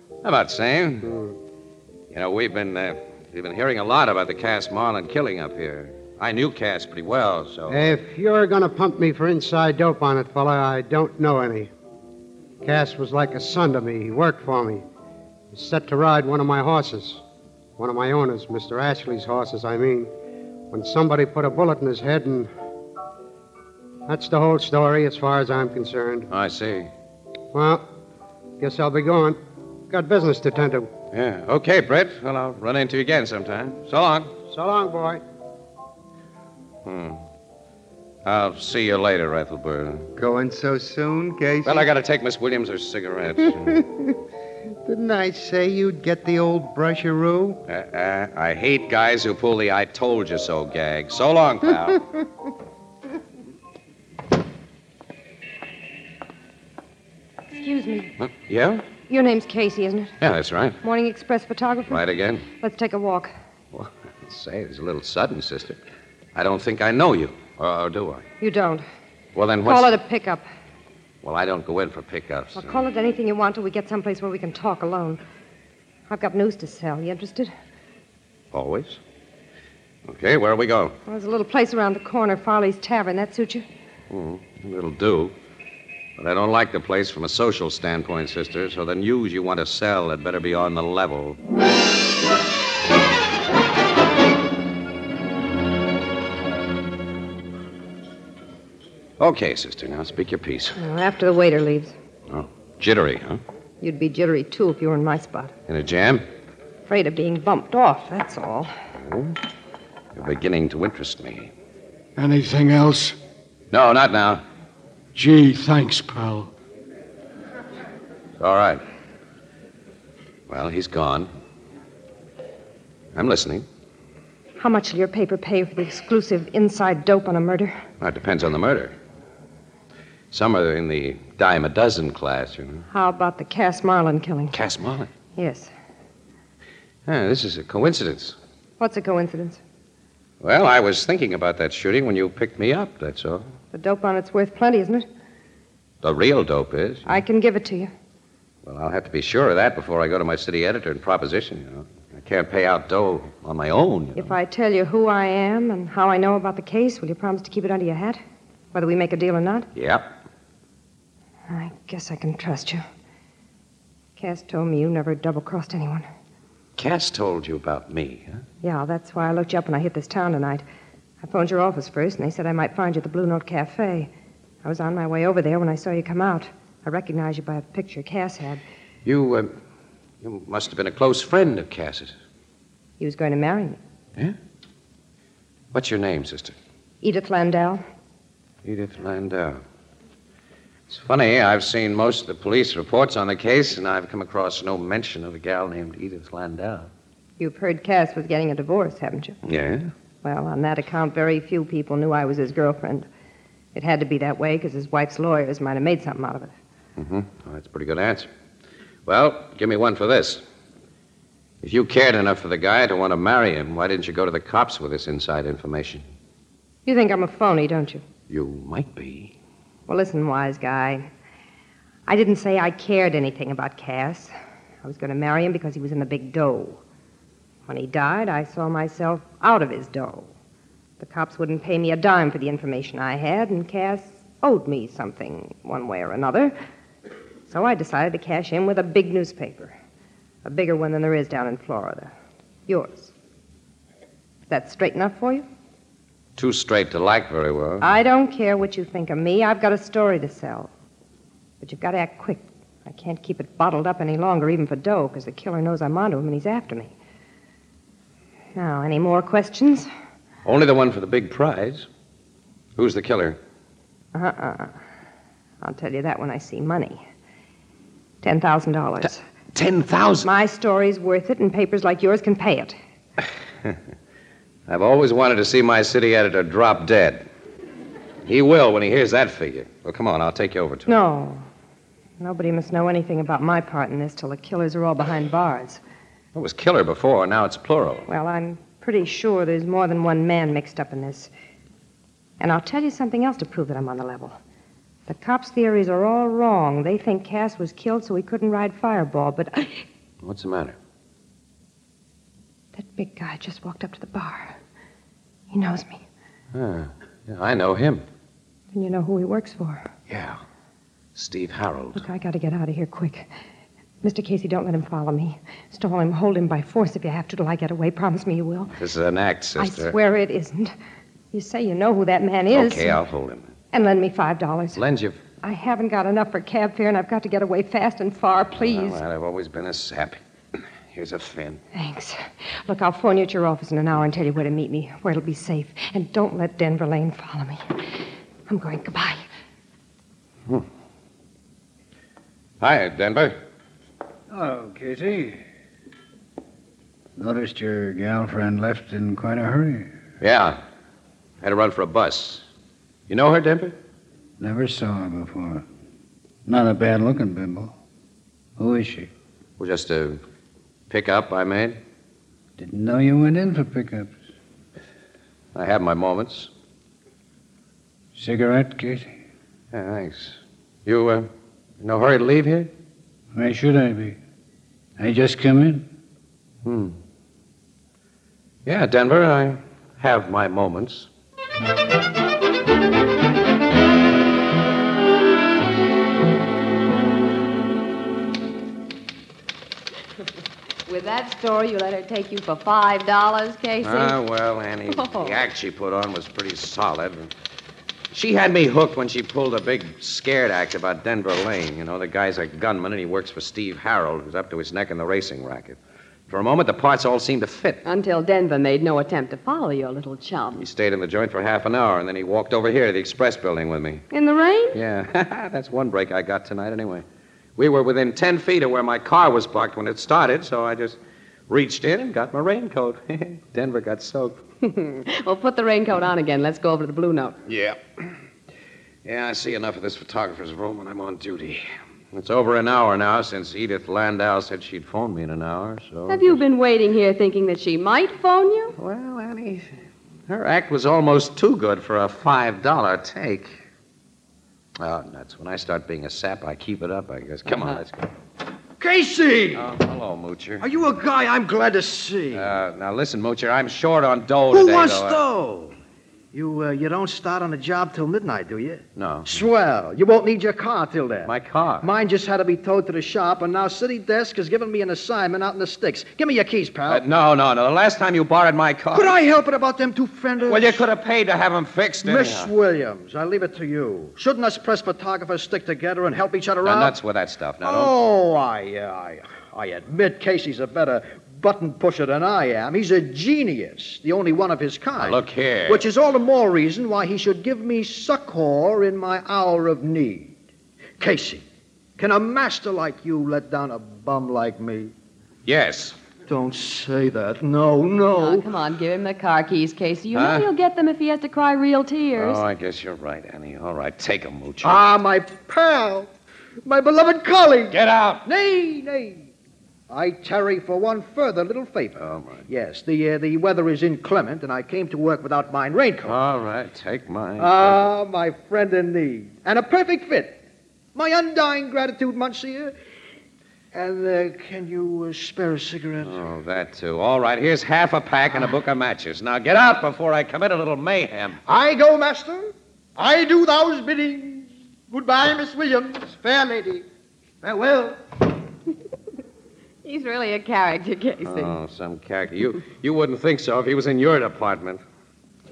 How About same. You know, we've been uh, we've been hearing a lot about the Cass Marlin killing up here. I knew Cass pretty well, so If you're going to pump me for inside dope on it, fella, I don't know any. Cass was like a son to me. He worked for me. He set to ride one of my horses. One of my owners, Mr. Ashley's horses, I mean. When somebody put a bullet in his head and. That's the whole story as far as I'm concerned. Oh, I see. Well, guess I'll be going. Got business to tend to. Yeah. Okay, Britt. Well, I'll run into you again sometime. So long. Hmm. So long, boy. I'll see you later, Ethelbert. Going so soon, Casey? Well, I gotta take Miss Williams her cigarettes. uh, Didn't I say you'd get the old brusheroo? uh, I hate guys who pull the "I told you so" gag. So long, pal. Excuse me. Huh? yeah. Your name's Casey, isn't it? Yeah, that's right. Morning Express photographer? Right again. Let's take a walk. Well, I'd say it's a little sudden, sister. I don't think I know you, or, or Uh, do I? You don't. Well, then what's Call it a pickup. Well, I don't go in for pickups. Well, call it anything you want till we get someplace where we can talk alone. I've got news to sell. You interested? Always. Okay, where we go? Well, there's a little place around the corner, Farley's Tavern. That suit you? Hmm, it'll do. But I don't like the place from a social standpoint, sister, so the news you want to sell had better be on the level. Okay, sister, now speak your piece. Well, after the waiter leaves. Oh, jittery, huh? You'd be jittery, too, if you were in my spot. In a jam? Afraid of being bumped off, that's all. Hmm? You're beginning to interest me. Anything else? No, not now. Gee, thanks, pal. All right. Well, he's gone. I'm listening. How much will your paper pay for the exclusive inside dope on a murder? Well, it depends on the murder. Some are in the dime a dozen class, you know. How about the Cass Marlin killing? Cass Marlin. Yes. Ah, this is a coincidence. What's a coincidence? Well, I was thinking about that shooting when you picked me up, that's all. The dope on it's worth plenty, isn't it? The real dope is. I can give it to you. Well, I'll have to be sure of that before I go to my city editor and proposition, you know. I can't pay out dough on my own. You know. If I tell you who I am and how I know about the case, will you promise to keep it under your hat? Whether we make a deal or not? Yep. I guess I can trust you. Cass told me you never double crossed anyone. Cass told you about me, huh? Yeah, that's why I looked you up when I hit this town tonight. I phoned your office first, and they said I might find you at the Blue Note Cafe. I was on my way over there when I saw you come out. I recognized you by a picture Cass had. You, um, you must have been a close friend of Cass's. He was going to marry me. What's your name, sister? Edith Landau. Edith Landau. It's funny, I've seen most of the police reports on the case, and I've come across no mention of a gal named Edith Landau. You've heard Cass was getting a divorce, haven't you? Yeah? Well, on that account, very few people knew I was his girlfriend. It had to be that way because his wife's lawyers might have made something out of it. Mm-hmm. that's a pretty good answer. Well, give me one for this. If you cared enough for the guy to want to marry him, why didn't you go to the cops with this inside information? You think I'm a phony, don't you? You might be. Well, listen, wise guy. I didn't say I cared anything about Cass. I was going to marry him because he was in the big dough. When he died, I saw myself out of his dough. The cops wouldn't pay me a dime for the information I had, and Cass owed me something, one way or another. So I decided to cash in with a big newspaper, a bigger one than there is down in Florida. Yours. That's straight enough for you? Too straight to like very well. I don't care what you think of me. I've got a story to sell. But you've got to act quick. I can't keep it bottled up any longer, even for Doe, because the killer knows I'm onto him and he's after me. Now, any more questions? Only the one for the big prize. Who's the killer? Uh uh I'll tell you that when I see money. Ten thousand dollars. Ten thousand. My story's worth it, and papers like yours can pay it. I've always wanted to see my city editor drop dead. He will when he hears that figure. Well, come on, I'll take you over to him. No. Nobody must know anything about my part in this till the killers are all behind bars. It was killer before, now it's plural. Well, I'm pretty sure there's more than one man mixed up in this. And I'll tell you something else to prove that I'm on the level. The cops' theories are all wrong. They think Cass was killed so he couldn't ride Fireball, but that What's the matter? big guy just walked up to the bar. He knows me. Ah, yeah, I know him. And you know who he works for. Yeah. Steve Harold. Look, I gotta get out of here quick. Mr. Casey, don't let him follow me. Stall him, hold him by force if you have to till I get away. Promise me you will. This is an act, sister. I swear it isn't. You say you know who that man is. Okay, I'll hold him. And lend me five dollars. Lend you. I haven't got enough for cab fare, and I've got to get away fast and far. Please. Well, I've always been a sap. Here's a fin. Thanks. Look, I'll phone you at your office in an hour and tell you where to meet me, where it'll be safe. And don't let Denver Lane follow me. I'm going. Goodbye. Hmm. Hi, Denver. Hello, Casey. Oh, Noticed your gal friend left in quite a hurry. Yeah. Had to run for a bus. You know her, Denver? Never saw her before. Not a bad looking bimbo. Who is she? Well, just a pickup I made. Didn't know you went in for pickups. I have my moments. Cigarette, Casey? Yeah, thanks. You, uh, in no hurry to leave here? Why should I be? I just come in. Hmm. Yeah, Denver, I have my moments. With that story, you let her take you for five dollars, Casey. Ah, well, Annie, Oh. the act she put on was pretty solid. She had me hooked when she pulled a big scared act about Denver Lane. You know, the guy's a gunman and he works for Steve Harold, who's up to his neck in the racing racket. For a moment, the parts all seemed to fit. Until Denver made no attempt to follow your little He chum. stayed in the joint for half an hour, and then he walked over here to the express building with me. In the rain? Yeah, that's one break I got tonight, anyway. We were within 10 feet of where my car was parked when it started, so I just reached in and got my raincoat. Denver got soaked. well, put the raincoat on again. Let's go over to the Blue Note. Yeah. Yeah, I see enough of this photographer's room when I'm on duty. It's over an hour now since Edith Landau said she'd phone me in an hour, so. Have you been waiting here thinking that she might phone you? Well, Annie, her act was almost too good for a $5 take. Oh, nuts. When I start being a sap, I keep it up, I guess. Come on, let's go. Casey! Oh, hello, Moocher. Are you a guy I'm glad to see? Uh, now listen, Moocher, I'm short on dough Who today. wants though. uh, dough? You, uh, you don't start on the job till midnight, do you? No. Swell. You won't need your car till then. My car. Mine just had to be towed to the shop, and now City Desk has given me an assignment out in the sticks. Give me your keys, pal. Uh, no, no, no. The last time you borrowed my car. could I help it about them two fenders? Well, you could have paid to have them fixed. Miss anyhow. Williams, I leave it to you. Shouldn't us press photographers stick together and help each other Now, out? nuts with that stuff. Now, don't. oh, I, I, I admit Casey's a better button pusher than I am. He's a genius, the only one of his kind. Look here. Which is all the more reason why he should give me succor in my hour of need. Casey, can a master like you let down a bum like me? Yes. Don't say that. Oh, No, no. come on, give him the car keys, Casey. You Huh? know he'll get them if he has to cry real tears. Oh, I guess you're right, Annie. All right, take them, Moocher. Ah, my pal, my beloved colleague. Get out. Nay, nay. I tarry for one further little favor. Oh, my. Yes, the uh, the weather is inclement, and I came to work without mine raincoat. All right, take mine. Ah, my friend in need, and a perfect fit. My undying gratitude, Monsieur. And uh, can you uh, spare a cigarette? Oh, that too. All right, here's half a pack and a book of matches. Now get out before I commit a little mayhem. I go, master. I do those biddings. Goodbye, Miss Williams, fair lady. Farewell. He's really a character, Casey. Oh, some character. You you wouldn't think so if he was in your department.